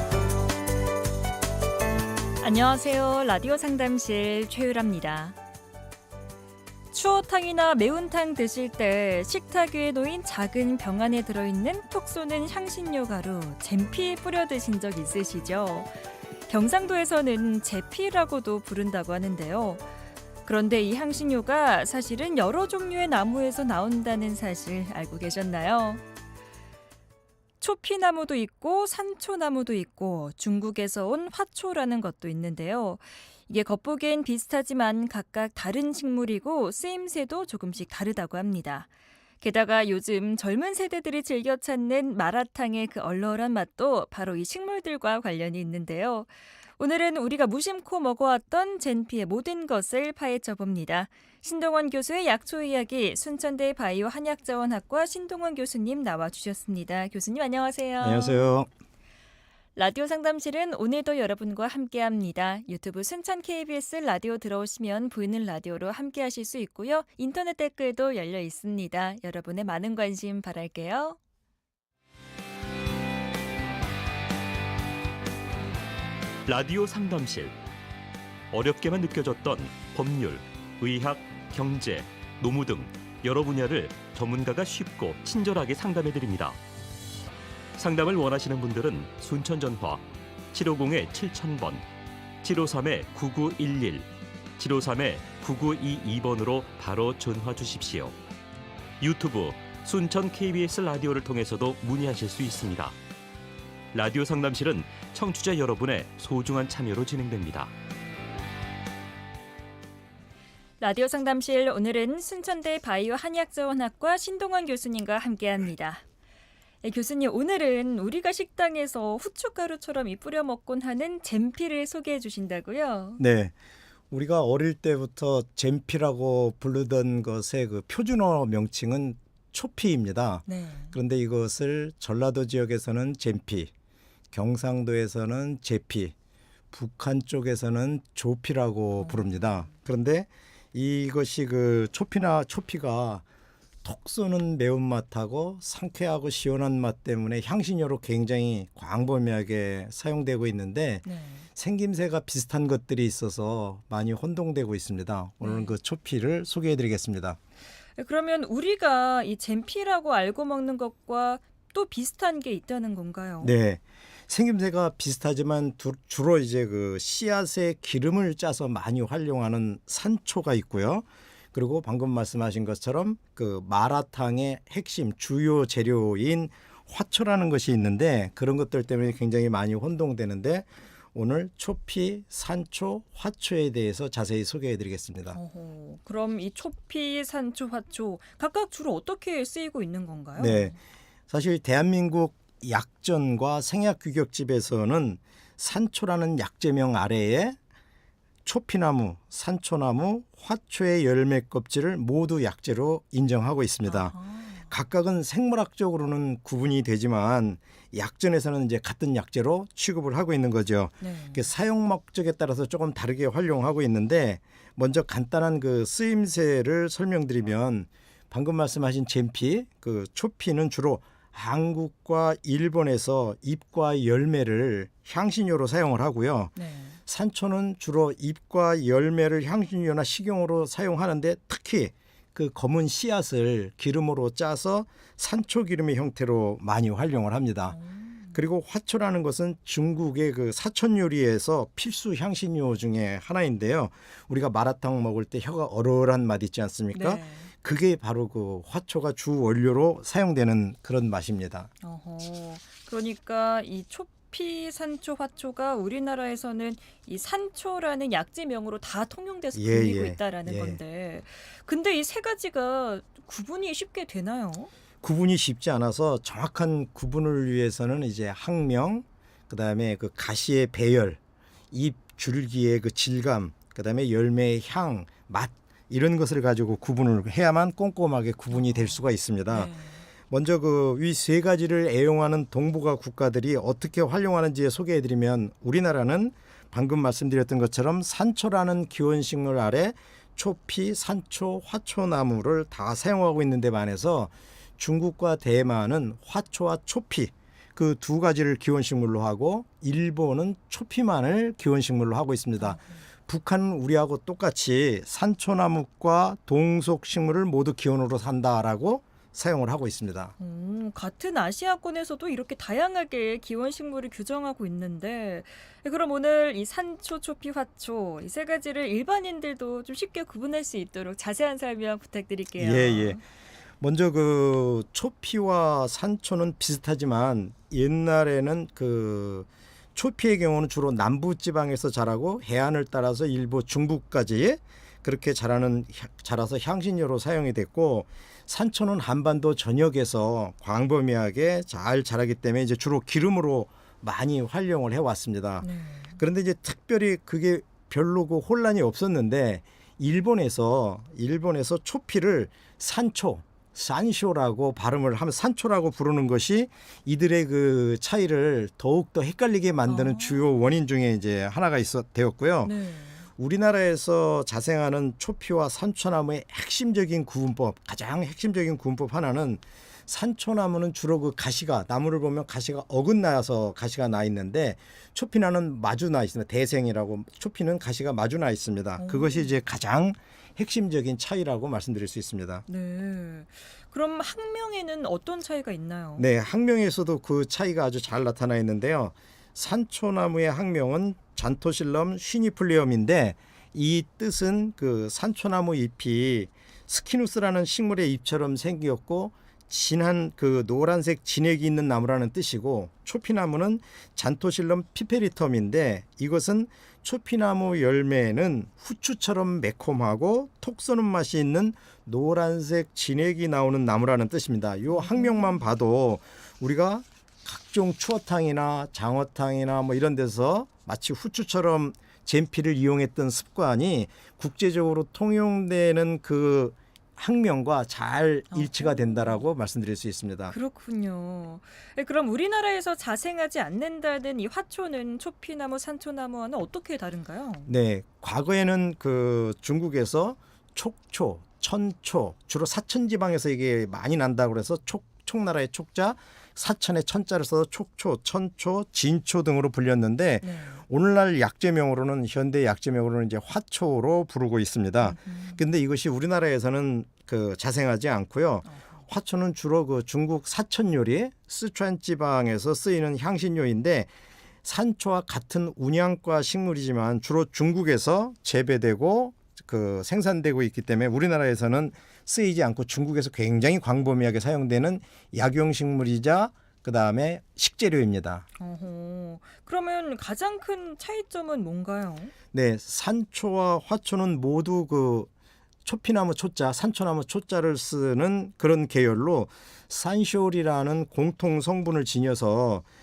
안녕하세요. 라디오 상담실 최유라입니다. 추어탕이나 매운탕 드실 때 식탁 위에 놓인 작은 병 안에 들어있는 톡 쏘는 향신료 가루 젠피 뿌려 드신 적 있으시죠? 경상도에서는 제피라고도 부른다고 하는데요. 그런데 이 향신료가 사실은 여러 종류의 나무에서 나온다는 사실 알고 계셨나요? 초피나무도 있고 산초나무도 있고 중국에서 온 화초라는 것도 있는데요. 이게 겉보기엔 비슷하지만 각각 다른 식물이고 쓰임새도 조금씩 다르다고 합니다. 게다가 요즘 젊은 세대들이 즐겨 찾는 마라탕의 그 얼얼한 맛도 바로 이 식물들과 관련이 있는데요. 오늘은 우리가 무심코 먹어왔던 젠피의 모든 것을 파헤쳐 봅니다. 신동원 교수의 약초 이야기 순천대 바이오 한약자원학과 신동원 교수님 나와 주셨습니다. 교수님 안녕하세요. 안녕하세요. 라디오 상담실은 오늘도 여러분과 함께합니다. 유튜브 순천 KBS 라디오 들어오시면 보이는 라디오로 함께하실 수 있고요. 인터넷 댓글도 열려 있습니다. 여러분의 많은 관심 바랄게요. 라디오 상담실 어렵게만 느껴졌던 법률, 의학, 경제, 노무 등 여러 분야를 전문가가 쉽고 친절하게 상담해 드립니다. 상담을 원하시는 분들은 순천 전화 750-7000번, 753-9911, 753-9922번으로 바로 전화 주십시오. 유튜브 순천 KBS 라디오를 통해서도 문의하실 수 있습니다. 라디오 상담실은 청취자 여러분의 소중한 참여로 진행됩니다. 라디오 상담실 오늘은 순천대 바이오 한약자원학과 신동원 교수님과 함께합니다. 네, 교수님 오늘은 우리가 식당에서 후춧가루처럼 이 뿌려 먹곤 하는 젠피를 소개해 주신다고요? 네. 우리가 어릴 때부터 젠피라고 부르던 것의 그 표준어 명칭은 초피입니다. 네. 그런데 이것을 전라도 지역에서는 젠피, 경상도에서는 제피, 북한 쪽에서는 조피라고 부릅니다. 그런데 이것이 그 초피나 초피가 톡 쏘는 매운맛하고 상쾌하고 시원한 맛 때문에 향신료로 굉장히 광범위하게 사용되고 있는데 네. 생김새가 비슷한 것들이 있어서 많이 혼동되고 있습니다. 오늘은 네. 그 초피를 소개해 드리겠습니다. 그러면 우리가 이 젠피라고 알고 먹는 것과 또 비슷한 게 있다는 건가요? 네. 생김새가 비슷하지만 두- 주로 이제 그 씨앗의 기름을 짜서 많이 활용하는 산초가 있고요. 그리고 방금 말씀하신 것처럼 그 마라탕의 핵심 주요 재료인 화초라는 것이 있는데 그런 것들 때문에 굉장히 많이 혼동되는데 오늘 초피, 산초, 화초에 대해서 자세히 소개해 드리겠습니다. 어허, 그럼 이 초피, 산초, 화초 각각 주로 어떻게 쓰이고 있는 건가요? 네. 사실 대한민국 약전과 생약 규격집에서는 산초라는 약제명 아래에 초피나무, 산초나무, 화초의 열매 껍질을 모두 약재로 인정하고 있습니다. 아하. 각각은 생물학적으로는 구분이 되지만 약전에서는 이제 같은 약재로 취급을 하고 있는 거죠. 네. 그 사용 목적에 따라서 조금 다르게 활용하고 있는데 먼저 간단한 그 쓰임새를 설명드리면 방금 말씀하신 젠피 그 초피는 주로 한국과 일본에서 잎과 열매를 향신료로 사용을 하고요. 네. 산초는 주로 잎과 열매를 향신료나 식용으로 사용하는데 특히 그 검은 씨앗을 기름으로 짜서 산초 기름의 형태로 많이 활용을 합니다. 그리고 화초라는 것은 중국의 그 사천 요리에서 필수 향신료 중에 하나인데요. 우리가 마라탕 먹을 때 혀가 얼얼한 맛 있지 않습니까? 네. 그게 바로 그 화초가 주 원료로 사용되는 그런 맛입니다. 어허. 그러니까 이 초피, 산초, 화초가 우리나라에서는 이 산초라는 약재명으로 다 통용돼서 예, 불리고 예, 있다라는 예. 건데, 근데 이 세 가지가 구분이 쉽게 되나요? 구분이 쉽지 않아서 정확한 구분을 위해서는 이제 학명, 그 다음에 그 가시의 배열, 잎 줄기의 그 질감, 그 다음에 열매의 향, 맛 이런 것을 가지고 구분을 해야만 꼼꼼하게 구분이 될 수가 있습니다. 네. 먼저 그 위 세 가지를 애용하는 동북아 국가들이 어떻게 활용하는지 소개해드리면 우리나라는 방금 말씀드렸던 것처럼 산초라는 기원식물 아래 초피, 산초, 화초나무를 다 사용하고 있는 데 반해서 중국과 대만은 화초와 초피 그 두 가지를 기원식물로 하고 일본은 초피만을 기원식물로 하고 있습니다. 북한은 우리하고 똑같이 산초나무과 동속식물을 모두 기원으로 산다라고 사용을 하고 있습니다. 오, 같은 아시아권에서도 이렇게 다양하게 기원 식물을 규정하고 있는데 예, 그럼 오늘 이 산초, 초피, 화초 이 세 가지를 일반인들도 좀 쉽게 구분할 수 있도록 자세한 설명 부탁드릴게요. 예, 예. 먼저 그 초피와 산초는 비슷하지만 옛날에는 그 초피의 경우는 주로 남부 지방에서 자라고 해안을 따라서 일부 중부까지 그렇게 자라는 자라서 향신료로 사용이 됐고 산초는 한반도 전역에서 광범위하게 잘 자라기 때문에 이제 주로 기름으로 많이 활용을 해 왔습니다. 네. 그런데 이제 특별히 그게 별로 그 혼란이 없었는데 일본에서 일본에서 초피를 산초 산쇼라고 발음을 하면 산초라고 부르는 것이 이들의 그 차이를 더욱 더 헷갈리게 만드는 아. 주요 원인 중에 이제 하나가 있어 되었고요. 네. 우리나라에서 자생하는 초피와 산초나무의 핵심적인 구분법, 가장 핵심적인 구분법 하나는 산초나무는 주로 그 가시가 나무를 보면 가시가 어긋나서 가시가 나 있는데 초피나는 마주 나 있습니다. 대생이라고 초피는 가시가 마주 나 있습니다. 오. 그것이 이제 가장 핵심적인 차이라고 말씀드릴 수 있습니다. 네. 그럼 학명에는 어떤 차이가 있나요? 네, 학명에서도 그 차이가 아주 잘 나타나 있는데요. 산초나무의 학명은 잔토실럼 쉬니플리엄인데 이 뜻은 그 산초나무 잎이 스키누스라는 식물의 잎처럼 생겼고 진한 그 노란색 진액이 있는 나무라는 뜻이고 초피나무는 잔토실럼 피페리텀인데 이것은 초피나무 열매는 후추처럼 매콤하고 톡 쏘는 맛이 있는 노란색 진액이 나오는 나무라는 뜻입니다. 요 학명만 봐도 우리가 각종 추어탕이나 장어탕이나 뭐 이런 데서 마치 후추처럼 젠피를 이용했던 습관이 국제적으로 통용되는 그 학명과 잘 일치가 된다라고 말씀드릴 수 있습니다. 그렇군요. 예, 그럼 우리나라에서 자생하지 않는다는 이 화초는 초피나무, 산초나무와는 어떻게 다른가요? 네, 과거에는 그 중국에서 촉초, 천초 주로 사천 지방에서 이게 많이 난다고 그래서 촉 촉나라의 촉자 사천의 천자를 써서 촉초, 천초, 진초 등으로 불렸는데 네. 오늘날 약제명으로는 현대 약제명으로는 이제 화초로 부르고 있습니다. 음. 근데 이것이 우리나라에서는 그 자생하지 않고요. 화초는 주로 그 중국 사천 요리 스촨 지방에서 쓰이는 향신료인데 산초와 같은 운양과 식물이지만 주로 중국에서 재배되고 그 생산되고 있기 때문에 우리나라에서는 쓰이지 않고 중국에서 굉장히 광범위하게 사용되는 약용식물이자 그 다음에 식재료입니다. 어허. 그러면 가장 큰 차이점은 뭔가요? 네, 산초와 화초는 모두 그 초피나무 초자, 산초나무 초자를 쓰는 그런 계열로 산쇼리라는 공통 성분을 지녀서